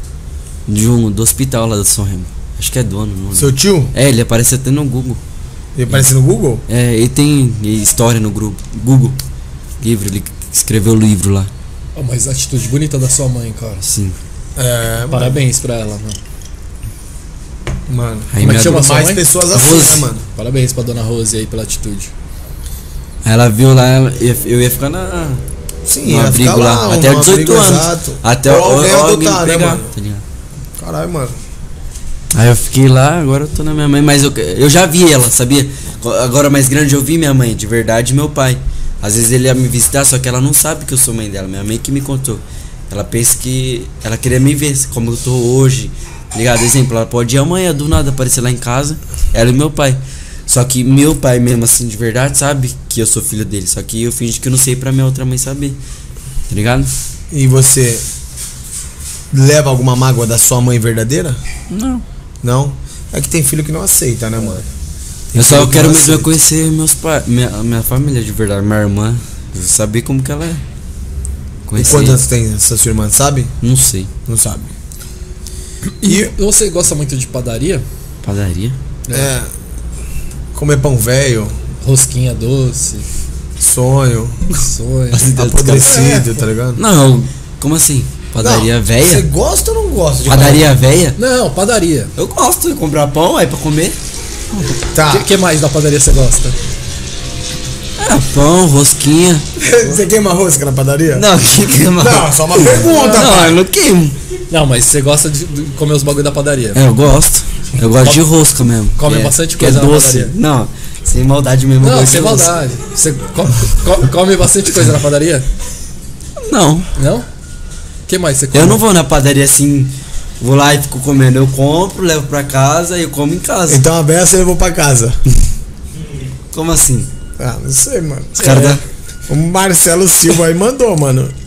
De um, do hospital lá do São Remo. Acho que é dono. Não Seu tio? É, ele aparece até no Google. Ele aparece no Google? É, ele tem história no grupo. Google. Livro, ele escreveu o livro lá. Oh, mas atitude bonita da sua mãe, cara. Sim. É, Parabéns pra ela, mano. Mano. Aí Como é que chama Mais mãe? pessoas assim, Rose. né, mano? Parabéns pra dona Rose aí pela atitude. Aí ela viu lá, ela- eu ia- ficar na. Sim, no ia abrigo ficar lá. lá, até no os 18 abrigo anos. exato. Até o- alguém adotar, né, pegar, mano? tá ligado? Caralho, mano. Aí eu fiquei lá, agora eu tô na minha mãe, mas eu, eu já vi ela, sabia? Agora mais grande eu vi minha mãe, de verdade, meu pai. Às vezes ele ia me visitar, só que ela não sabe que eu sou mãe dela, minha mãe que me contou. Ela pensa que ela queria me ver como eu tô hoje, tá ligado? Exemplo, ela pode ir amanhã do nada aparecer lá em casa, ela e meu pai. Só que meu pai mesmo assim, de verdade, sabe que eu sou filho dele. Só que eu fingi que eu não sei pra minha outra mãe saber. Tá ligado? E você leva alguma mágoa da sua mãe verdadeira? Não. Não? É que tem filho que não aceita, né, mano? Eu só que quero mesmo é aceita. conhecer meus pais, minha, minha família de verdade, minha irmã. Saber como que ela é. E Conhecer. quantas tem essa sua irmã, sabe? Não sei. Não sabe. E você gosta muito de padaria? Padaria? É. Comer pão velho, Rosquinha doce, sonho, sonho. apodrecido, tá ligado? Não, como assim? Padaria Não, Você véia? gosta ou não gosta de Padaria véia? Não, padaria. Eu gosto de comprar pão aí pra comer. O Tá. que, que mais da padaria você gosta? Ah, pão, rosquinha. Você queima rosca na padaria? Não, que queima. Não, só uma pergunta. Não, eu não queimo. Não, mas você gosta de, comer os bagulho da padaria. É, eu gosto. Eu gosto de rosca mesmo. Come que é- bastante que é coisa na doce. padaria. Não, sem maldade mesmo. eu Não, gosto sem de rosca. maldade. Você co- co- come bastante coisa na padaria? Não, Não? O que mais você come? eu não vou na padaria assim. Vou lá e fico comendo. Eu compro, levo pra casa e eu como em casa. Então a beça eu vou pra casa. Como assim? Ah, não sei, mano. Os caras É. da. O Marcelo Silva aí mandou, mano.